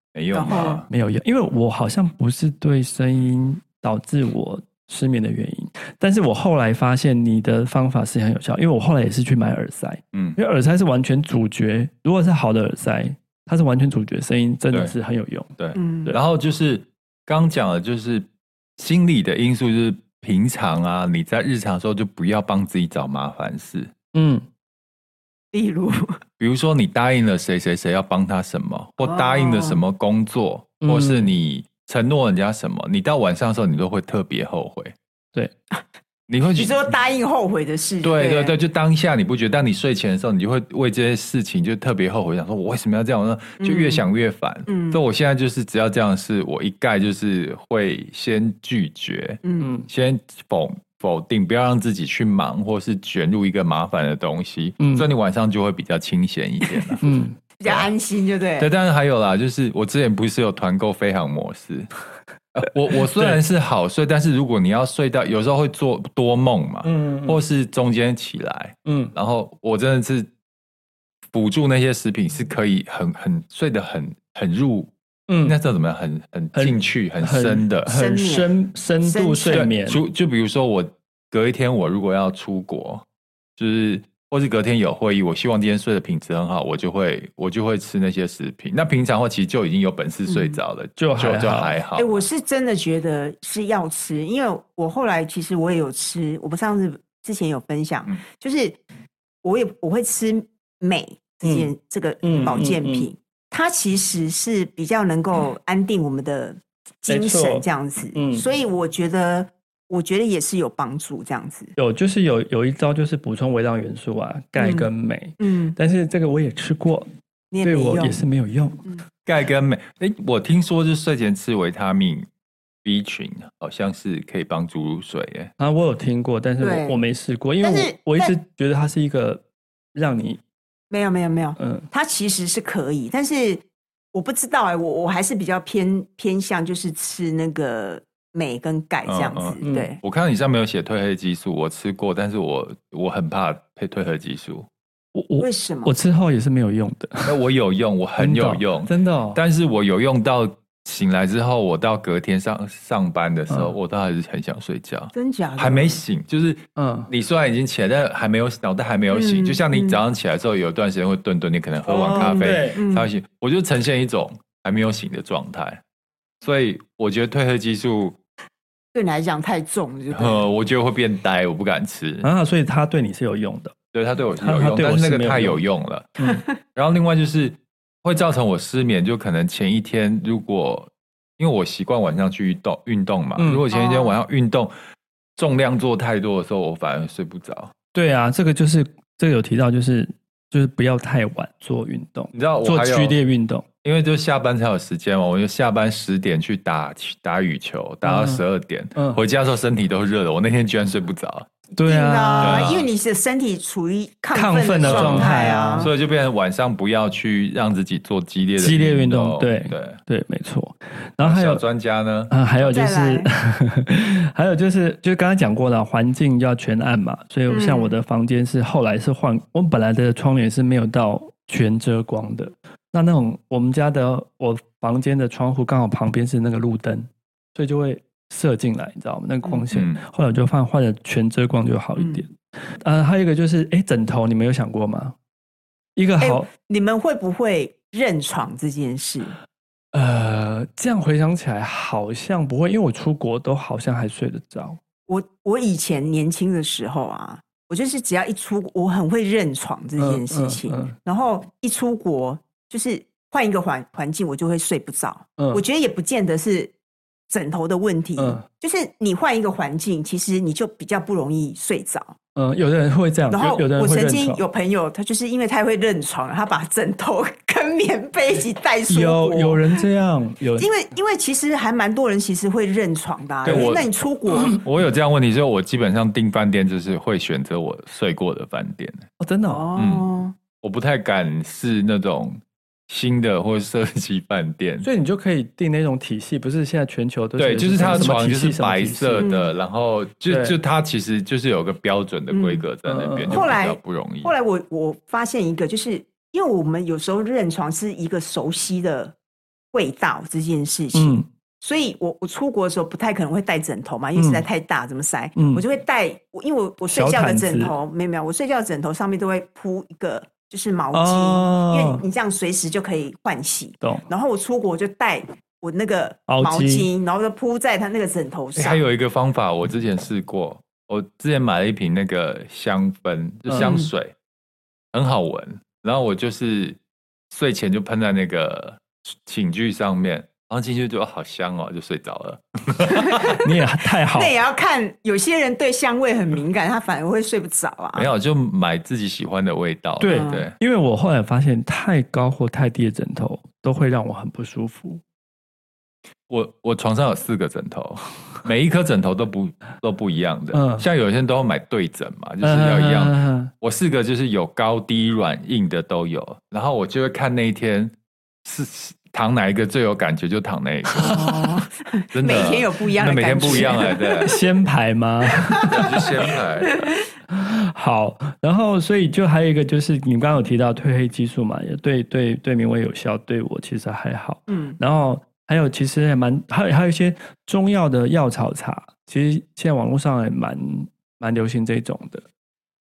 没有然后嘛？没有用，因为我好像不是对声音导致我失眠的原因，但是我后来发现你的方法是很有效，因为我后来也是去买耳塞，嗯因为耳塞是完全主角，如果是好的耳塞，它是完全主角声音，真的对是很有用。嗯，然后就是刚讲的，就是心理的因素，就是平常啊，你在日常的时候就不要帮自己找麻烦事。嗯，例如，比如说，你答应了谁谁谁要帮他什么，或哦答应了什么工作，嗯或是你承诺人家什么，你到晚上的时候，你都会特别后悔。对， 你会你去说答应后悔的事，对对不对，就当下你不觉得，当你睡前的时候，你就会为这些事情就特别后悔，想说我为什么要这样呢？就越想越烦。嗯所以我现在就是只要这样的事，我一概就是会先拒绝，嗯嗯先否否定，不要让自己去忙或是卷入一个麻烦的东西。嗯所以你晚上就会比较清闲一点了。嗯，比较安心，对不对？对，当然还有啦，就是我之前不是有团购飞航模式。呃我我虽然是好睡，但是如果你要睡到，有时候会做多梦嘛，嗯或是中间起来，嗯然后我真的是辅助那些食品是可以很很睡得很很入，嗯那叫怎么样？很很进去很深的。很深深度睡眠，就就比如说我隔一天我如果要出国，就是或是隔天有会议，我希望今天睡的品质很好，我就会我就会吃那些食品。那平常的话其实就已经有本事睡着了，嗯就还就好就还好。哎、我是真的觉得是要吃，因为我后来其实我也有吃，我不上次之前有分享，嗯就是我也我会吃镁这件、这个嗯保健嗯嗯嗯品，它其实是比较能够安定我们的精没错神这样子，嗯所以我觉得我觉得也是有帮助这样子，有就是有有一招就是补充微量元素啊，钙跟镁。嗯，但是这个我也吃过，你也对没我用也是没有用。钙跟镁，哎，我听说就是睡前吃维他命 B 群，好像是可以帮助入睡耶。啊，我有听过，但是对我我没试过，因但是为我我一直觉得它是一个让你没有没有没有，嗯它其实是可以，但是我不知道哎、我我还是比较偏偏向就是吃那个镁跟钙这样子，嗯嗯嗯对，我看到你上面有写褪黑激素，我吃过，但是我我很怕配褪黑激素。我我为什么？我之后也是没有用的，那我有用，我 很有用，真的哦、真的哦。但是我有用到醒来之后，我到隔天上上班的时候，嗯我倒还是很想睡觉，真假的？还没醒，就是嗯你虽然已经起来，但还没有脑袋还没有醒，嗯就像你嗯早上起来之后，有一段时间会顿顿，你可能喝完咖哦啡，对嗯才会醒，我就呈现一种还没有醒的状态。所以我觉得褪黑激素，对你来讲太重了，对不对呃，我觉得会变呆，我不敢吃。啊，所以它对你是有用的，对它对我是它有它用，对但我是那是个没有太用有用了。嗯 然后另外就是会造成我失眠，就可能前一天如果因为我习惯晚上去运动运动嘛，嗯如果前一天哦晚上运动、重量做太多的时候，我反而睡不着。对啊，这个就是这个有提到，就是就是不要太晚做运动，你知道嗯我做还有剧烈运动，因为就下班才有时间嘛，我就下班十点去打打羽球，打到嗯十二点，嗯回家的时候身体都热了。我那天居然睡不着，对真的啊，对啊因为你的身体处于亢奋的状状态啊，啊所以就变成晚上不要去让自己做激烈的激烈运动对对对。对，没错。然后还小有专家呢？啊，还有就是再， 还有就是，就是刚刚讲过了，环境要全暗嘛，所以像我的房间是后来是换，我们本来的窗帘是没有到全遮光的。那那种我们家的我房间的窗户刚好旁边是那个路灯，所以就会射进来，你知道吗？那个光线。嗯后来我就换换了全遮光就好一点。呃，还有一个就是，哎，枕头你们有想过吗？一个哎好，你们会不会认床这件事？呃，这样回想起来好像不会，因为我出国都好像还睡得着。我我以前年轻的时候啊，我就是只要一出，我很会认床这件事情，嗯嗯嗯然后一出国就是换一个环环境，我就会睡不着。嗯，我觉得也不见得是枕头的问题，嗯就是你换一个环境，其实你就比较不容易睡着。嗯，有的人会这样，然后有有的我人会曾认经床。有朋友，他就是因为太会认床，他把枕头 跟棉被一起带出有国。有人这 样，有人因为因为其实还蛮多人其实会认床的、啊对我，那你出国，嗯我有这样问题，所以我基本上订饭店就是会选择我睡过的饭店，哦，真的哦，哦，嗯我不太敢试那种新的或设计饭店。所以你就可以定那种体系，不是现在全球都对，就是它的什么床体就系嗯是白色什么体系的，然后就对就它其实就是有个标准的规格在那边，嗯嗯嗯就后比来较不容易。后来我我发现一个，就是因为我们有时候认床是一个熟悉的味道这件事情，嗯所以我我出国的时候不太可能会带枕头嘛，因为嗯实在太大，怎么塞？嗯我就会带，我因为我我睡觉的枕头没有没有，我睡觉的枕头上面都会铺一个就是毛巾，哦因为你这样随时就可以换洗。懂然后我出国就带我那个毛毛巾哎巾，然后就铺在他那个枕头诶上。哎还有一个方法，我之前试过，我之前买了一瓶那个香氛，就嗯香水，很好闻。然后我就是睡前就喷在那个寝具上面，然后进去就哦好香哦，就睡着了。你也太好那，也要看，有些人对香味很敏感，他反而会睡不着啊。没有，就买自己喜欢的味道。对嗯不对，因为我后来发现太高或太低的枕头都会让我很不舒服。我我床上有四个枕头， 每一颗枕头都不都不一样的。嗯像有些人都要买对枕嘛，就是要一样。样，我四个就是有高低软硬的都有，然后我就会看那一天是是躺哪一个最有感觉，就躺那一个。哦， 真的，每天有不一样的那每天感觉不一样 哎，对，先排呃吗？ 就先来。好，然后所以就还有一个就是你刚刚有提到褪黑激素嘛，也对对对明威有效，对我其实还好。嗯，然后还有其实也蛮还有还有一些中药的药草茶，其实现在网络上也蛮蛮流行这种的。